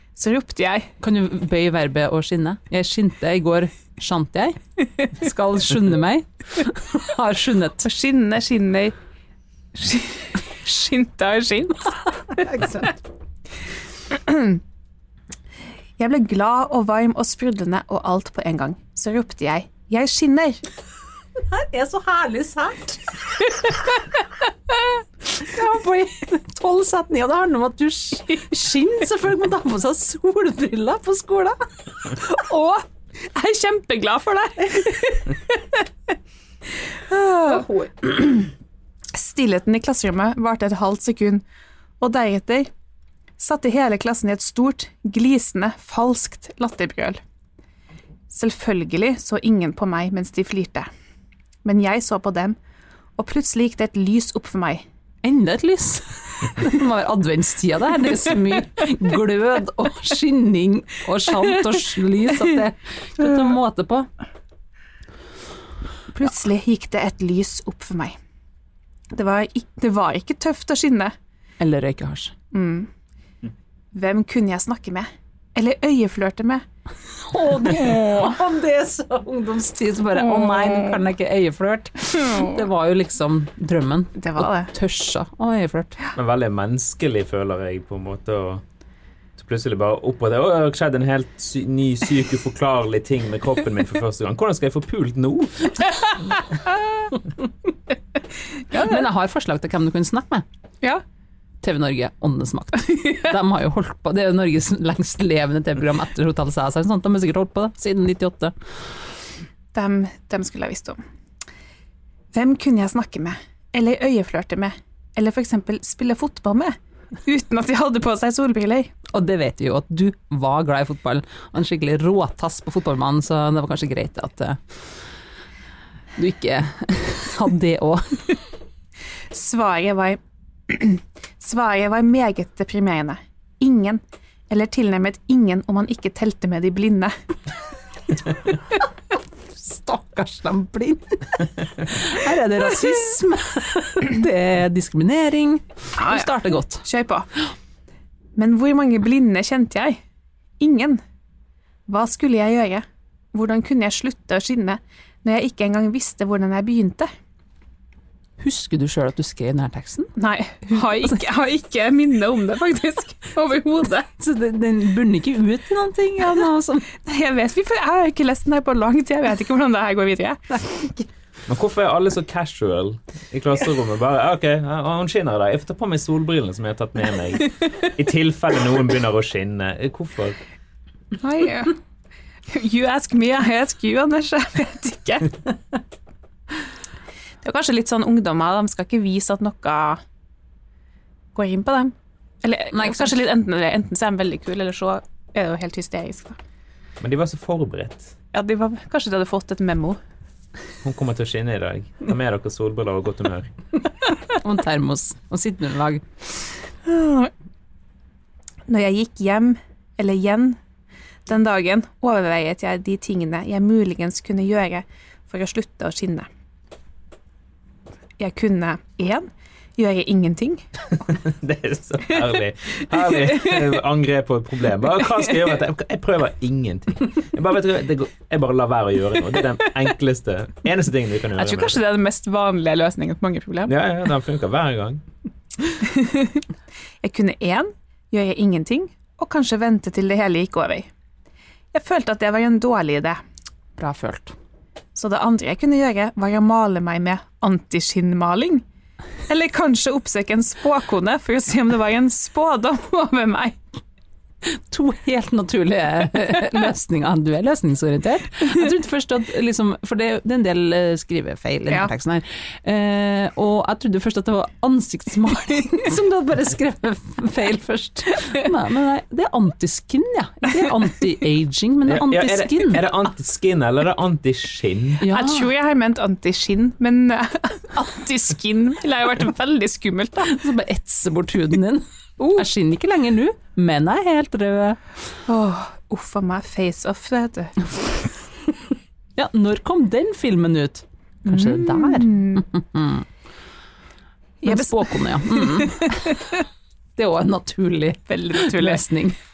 Så ropte jeg Kan du bøye verbet å skinne? Jeg skinte i går, skjant jeg. Skal skynde meg. Har skjunnet. Så skinne, skinner sk- Skinte har skint. Jeg ble glad og varm og sprudlende og alt på en gang. Så ropte jeg 'Jeg skinner'. Det er så herlig sært. Ja, på i tolv setninger. Det handler om at du sk- skinner, selvfølgelig, men ta på seg solbriller på skolen. Og jeg er kjempeglad for det. Ah. Stillheten i klasserommet varte et halvt sekund, og deretter satte hele klassen i et stort, glisende, falskt latterbrøl. Selvfølgelig så ingen på meg mens de flirte, men jeg så på dem, og plutselig gikk det et lys opp for meg. Enda et lys. Det må være adventstida, det her. Det er så mye glød og skinning og sjant og lys at det ikke er måte på. Plutselig gikk det et lys opp for meg. Det var, ik- det var ikke tøft å skinne. Eller røyke hasj. Hvem kunne jeg snakke med? Eller øyeflørte med? Å, det, å, det er så ungdomstid. Så bare å nei, nå kan jeg ikke øyeflørt. Det var jo liksom drømmen. Det var det. Tørsa å øyeflørt. Men veldig menneskelig, føler jeg, på en måte. Og så plutselig bare opp og det. Å, det har skjedd en helt sy ny, syk, uforklarlig ting med kroppen min for første gang. Hvordan skal jeg få pult nå? Men jeg har forslag til hvem du kunne snakke med. Ja. TV Norge, Åndenes makt. De har jo holdt på. Det er jo Norges lengst levende TV-program etter Hotell Cæsar. sant? De har sikkert holdt på det siden 98. Dem, dem skulle jeg visst om. Hvem kunne jeg snakke med, eller øyeflørte med, eller for eksempel spille fotball med, uten at de hadde på seg solbriller? Og det vet vi jo at du var glad i fotball. Og en skikkelig råtass på fotballmannen, så det var kanskje greit at eh, du ikke hadde det òg. Svaret var Svaret var meget deprimerende. Ingen, eller tilnærmet ingen om man ikke telte med de blinde. Stakkars, de blir Her er det rasisme, det er diskriminering. Du starter godt. Kjør på. Men hvor mange blinde kjente jeg? Ingen. Hva skulle jeg gjøre? Hvordan kunne jeg slutte å skinne når jeg ikke engang visste hvordan jeg begynte? Husker du sjøl at du skrev denne teksten? Nei, jeg har ikke, jeg har ikke minne om det, faktisk. Overhodet. Så den, den bunner ikke ut i noen ting? Ja, noe sånt. Nei, Jeg vet ikke, for jeg har ikke lest den her på lang tid. Jeg vet ikke hvordan det her går videre. Men hvorfor er alle så casual i klasserommet? Bare, «Ja, ok, ja, Hun skinner i dag. Jeg får ta på meg solbrillene som jeg har tatt med Eh, meg. I tilfelle noen begynner å skinne. Hvorfor? Nei, You ask me, I ask you, Anders. Jeg vet ikke. Det er kanskje litt sånn ungdommer, de skal ikke vise at noe går inn på dem. Eller Nei, ikke sant. kanskje litt enten, eller, enten så er de veldig kule, eller så er det jo helt hysterisk. Da. Men de var så forberedt. Ja, de var, kanskje de hadde fått et memo. Hun kommer til å skinne i dag. Ta med dere solbriller og godt humør. Og en termos og sitteunderlag. Når jeg gikk hjem, eller igjen, den dagen, overveiet jeg de tingene jeg muligens kunne gjøre for å slutte å skinne. Jeg kunne 1. Gjøre ingenting. Det er så herlig. Herlig eh, angrep på et problem. Bare, hva skal jeg gjøre? Jeg- Jeg prøver ingenting. Jeg bare, vet du, hva, det går, jeg bare lar være å gjøre noe. Det er den enkleste, eneste tingen du kan gjøre. Jeg tror med kanskje det er den mest vanlige løsningen på mange det. problemer. Ja, ja, den funker hver gang. Jeg kunne én, gjøre ingenting, og kanskje vente til det hele gikk over. Jeg følte at det var en dårlig idé, Bra følt. så det andre jeg kunne gjøre, var å male meg med antiskinnmaling. Eller kanskje oppsøke en spåkone for å se om det var en spådom over meg. To helt naturlige løsninger. Du er løsningsorientert. Jeg trodde først at liksom, For det, det er en del eh, skrivefeil i Ja. denne teksten her. Eh, og jeg trodde først at det var ansiktsmaling som du hadde bare skrevet feil først. Nei, men nei, det er antiskin, ja. Ikke anti-aging, men det er Ja, er, det, antiskin. er det antiskin eller er det antiskinn? Ja. Jeg tror jeg har ment antiskinn, men eh, antiskin ville jo vært veldig skummelt, da. Så bare etse bort huden din. Uh. Jeg skinner ikke lenger nå, men jeg er helt rød. Åh, uff a meg, face-off, det heter. Ja, når kom den filmen ut? Kanskje det der? Jeg Men bes- spåkone, ja. Mm. Det er òg en naturlig Veldig naturlig. løsning.